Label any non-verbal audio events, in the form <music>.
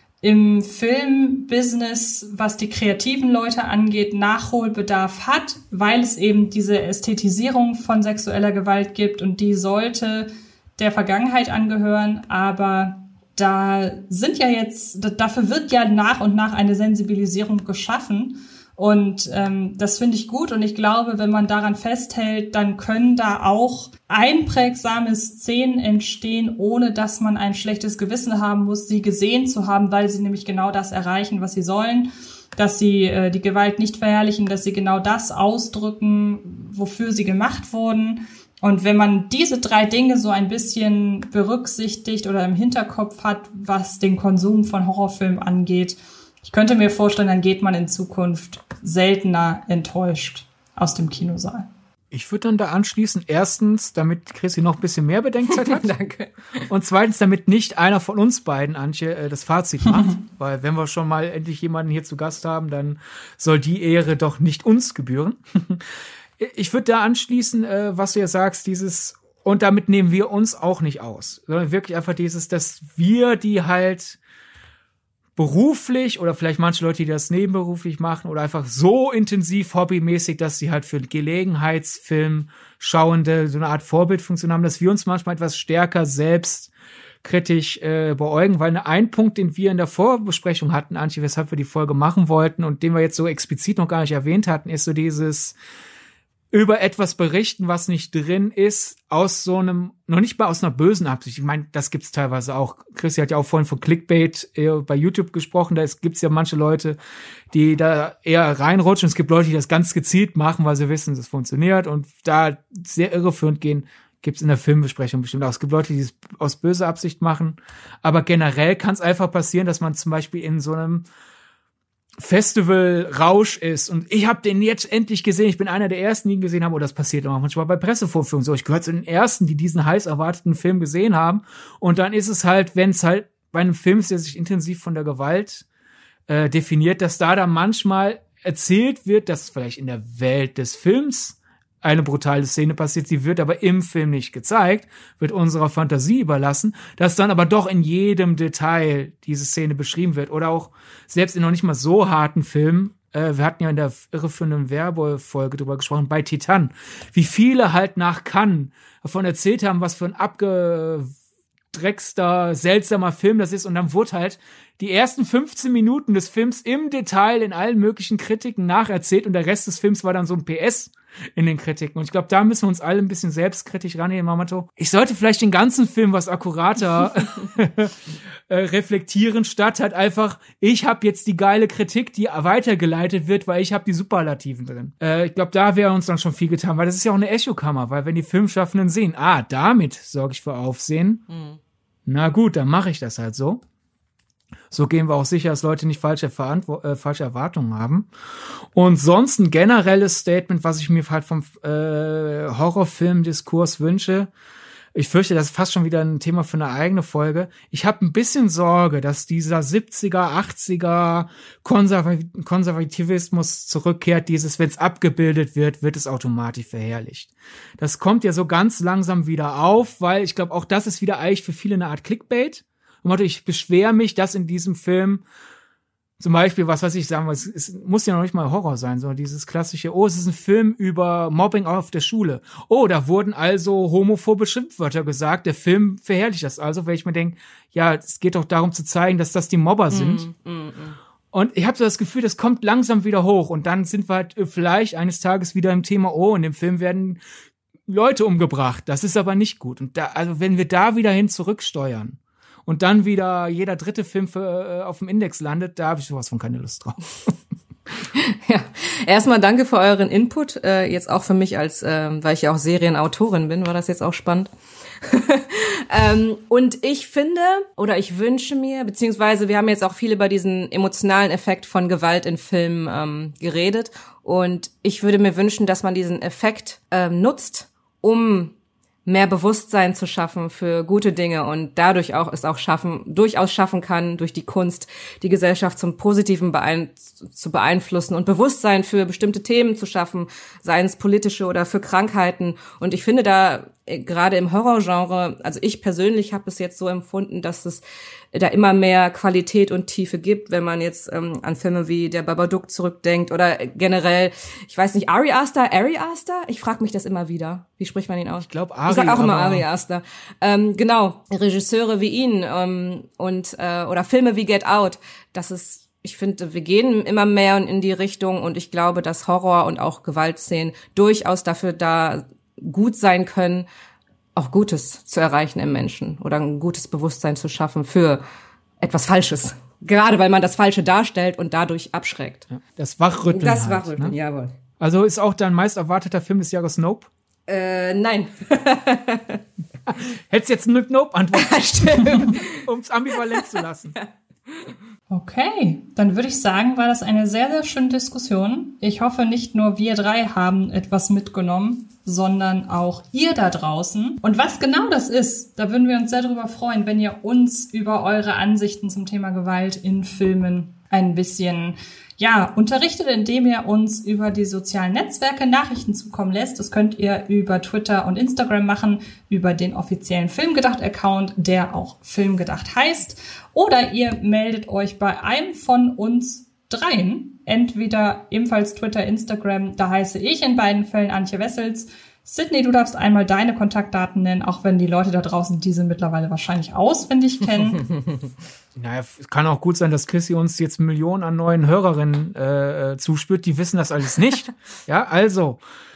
im Filmbusiness, was die kreativen Leute angeht, Nachholbedarf hat, weil es eben diese Ästhetisierung von sexueller Gewalt gibt und die sollte der Vergangenheit angehören, aber da sind ja jetzt, dafür wird ja nach und nach eine Sensibilisierung geschaffen und ähm, das finde ich gut und ich glaube, wenn man daran festhält, dann können da auch einprägsame Szenen entstehen, ohne dass man ein schlechtes Gewissen haben muss, sie gesehen zu haben, weil sie nämlich genau das erreichen, was sie sollen dass sie äh, die Gewalt nicht verherrlichen, dass sie genau das ausdrücken, wofür sie gemacht wurden. Und wenn man diese drei Dinge so ein bisschen berücksichtigt oder im Hinterkopf hat, was den Konsum von Horrorfilmen angeht, ich könnte mir vorstellen, dann geht man in Zukunft seltener enttäuscht aus dem Kinosaal. Ich würde dann da anschließen, erstens, damit Chrissy noch ein bisschen mehr Bedenkzeit hat. <laughs> Danke. Und zweitens, damit nicht einer von uns beiden, Antje, äh, das Fazit macht. <laughs> weil wenn wir schon mal endlich jemanden hier zu Gast haben, dann soll die Ehre doch nicht uns gebühren. <laughs> ich würde da anschließen, äh, was du ja sagst, dieses, und damit nehmen wir uns auch nicht aus, sondern wirklich einfach dieses, dass wir die halt beruflich oder vielleicht manche Leute, die das nebenberuflich machen oder einfach so intensiv hobbymäßig, dass sie halt für Gelegenheitsfilm schauende so eine Art Vorbildfunktion haben, dass wir uns manchmal etwas stärker selbst kritisch äh, beäugen, weil ein Punkt, den wir in der Vorbesprechung hatten, Antje, weshalb wir die Folge machen wollten und den wir jetzt so explizit noch gar nicht erwähnt hatten, ist so dieses über etwas berichten, was nicht drin ist, aus so einem, noch nicht mal aus einer bösen Absicht. Ich meine, das gibt's teilweise auch. Christi hat ja auch vorhin von Clickbait äh, bei YouTube gesprochen. Da gibt's ja manche Leute, die da eher reinrutschen. Es gibt Leute, die das ganz gezielt machen, weil sie wissen, das funktioniert und da sehr irreführend gehen. Gibt's in der Filmbesprechung bestimmt auch. Es gibt Leute, die es aus böser Absicht machen. Aber generell kann es einfach passieren, dass man zum Beispiel in so einem Festival-Rausch ist und ich habe den jetzt endlich gesehen. Ich bin einer der ersten, die ihn gesehen haben. Oh, das passiert auch manchmal bei Pressevorführungen so. Ich gehöre zu den ersten, die diesen heiß erwarteten Film gesehen haben. Und dann ist es halt, wenn es halt bei einem Film ist, der sich intensiv von der Gewalt äh, definiert, dass da dann manchmal erzählt wird, dass vielleicht in der Welt des Films eine brutale Szene passiert, sie wird aber im Film nicht gezeigt, wird unserer Fantasie überlassen, dass dann aber doch in jedem Detail diese Szene beschrieben wird. Oder auch selbst in noch nicht mal so harten Filmen, äh, wir hatten ja in der irreführenden Werbefolge drüber gesprochen, bei Titan, wie viele halt nach Cannes davon erzählt haben, was für ein abgedreckster, seltsamer Film das ist. Und dann wurde halt die ersten 15 Minuten des Films im Detail in allen möglichen Kritiken nacherzählt und der Rest des Films war dann so ein PS in den Kritiken. Und ich glaube, da müssen wir uns alle ein bisschen selbstkritisch rangehen, Mamato. Ich sollte vielleicht den ganzen Film was akkurater <laughs> äh, reflektieren, statt halt einfach, ich habe jetzt die geile Kritik, die weitergeleitet wird, weil ich habe die Superlativen drin. Äh, ich glaube, da wäre uns dann schon viel getan, weil das ist ja auch eine Echokammer, weil wenn die Filmschaffenden sehen, ah, damit sorge ich für Aufsehen, mhm. na gut, dann mache ich das halt so. So gehen wir auch sicher, dass Leute nicht falsche, Verantwo äh, falsche Erwartungen haben. Und sonst ein generelles Statement, was ich mir halt vom äh, Horrorfilm-Diskurs wünsche. Ich fürchte, das ist fast schon wieder ein Thema für eine eigene Folge. Ich habe ein bisschen Sorge, dass dieser 70er, 80er Konserv Konservativismus zurückkehrt. Dieses, wenn es abgebildet wird, wird es automatisch verherrlicht. Das kommt ja so ganz langsam wieder auf, weil ich glaube, auch das ist wieder eigentlich für viele eine Art Clickbait und ich beschwere mich, dass in diesem Film zum Beispiel, was weiß ich sagen, es, es muss ja noch nicht mal Horror sein, sondern dieses klassische, oh, es ist ein Film über Mobbing auf der Schule. Oh, da wurden also homophobe Schimpfwörter gesagt. Der Film verherrlicht das also, weil ich mir denke, ja, es geht doch darum zu zeigen, dass das die Mobber mhm, sind. Mm, mm, mm. Und ich habe so das Gefühl, das kommt langsam wieder hoch und dann sind wir halt vielleicht eines Tages wieder im Thema, oh, in dem Film werden Leute umgebracht. Das ist aber nicht gut. Und da, also wenn wir da wieder hin zurücksteuern, und dann wieder jeder dritte Film für, äh, auf dem Index landet, da habe ich sowas von keine Lust drauf. <laughs> ja, erstmal danke für euren Input. Äh, jetzt auch für mich als, äh, weil ich ja auch Serienautorin bin, war das jetzt auch spannend. <laughs> ähm, und ich finde oder ich wünsche mir, beziehungsweise wir haben jetzt auch viel über diesen emotionalen Effekt von Gewalt in Filmen ähm, geredet. Und ich würde mir wünschen, dass man diesen Effekt ähm, nutzt, um mehr Bewusstsein zu schaffen für gute Dinge und dadurch auch es auch schaffen, durchaus schaffen kann, durch die Kunst die Gesellschaft zum Positiven beein zu beeinflussen und Bewusstsein für bestimmte Themen zu schaffen, seien es politische oder für Krankheiten. Und ich finde da gerade im Horrorgenre, also ich persönlich habe es jetzt so empfunden, dass es da immer mehr Qualität und Tiefe gibt, wenn man jetzt ähm, an Filme wie Der Babadook zurückdenkt oder generell, ich weiß nicht, Ari Aster, Ari Aster? Ich frage mich das immer wieder. Wie spricht man ihn aus? Ich glaube Ari. Ich sag auch immer Ari Aster. Ähm, genau, Regisseure wie ihn ähm, und äh, oder Filme wie Get Out, das ist ich finde, wir gehen immer mehr in die Richtung und ich glaube, dass Horror und auch Gewaltszenen durchaus dafür da gut sein können, auch Gutes zu erreichen im Menschen oder ein gutes Bewusstsein zu schaffen für etwas Falsches. Gerade weil man das Falsche darstellt und dadurch abschreckt. Das Wachrütteln. Das halt, Wachrütteln, ne? jawohl. Also ist auch dein meist erwarteter Film des Jahres Nope? Äh, nein. <laughs> Hättest jetzt mit Nope antworten, <laughs> <laughs> um es ambivalent zu lassen. Okay, dann würde ich sagen, war das eine sehr, sehr schöne Diskussion. Ich hoffe, nicht nur wir drei haben etwas mitgenommen, sondern auch ihr da draußen. Und was genau das ist, da würden wir uns sehr darüber freuen, wenn ihr uns über eure Ansichten zum Thema Gewalt in Filmen ein bisschen ja, unterrichtet, indem ihr uns über die sozialen Netzwerke Nachrichten zukommen lässt. Das könnt ihr über Twitter und Instagram machen, über den offiziellen Filmgedacht-Account, der auch Filmgedacht heißt. Oder ihr meldet euch bei einem von uns dreien, entweder ebenfalls Twitter, Instagram, da heiße ich in beiden Fällen Antje Wessels, Sydney, du darfst einmal deine Kontaktdaten nennen, auch wenn die Leute da draußen diese mittlerweile wahrscheinlich auswendig kennen. <laughs> naja, kann auch gut sein, dass Chrissy uns jetzt Millionen an neuen Hörerinnen äh, zuspürt, die wissen das alles nicht. <laughs> ja, also,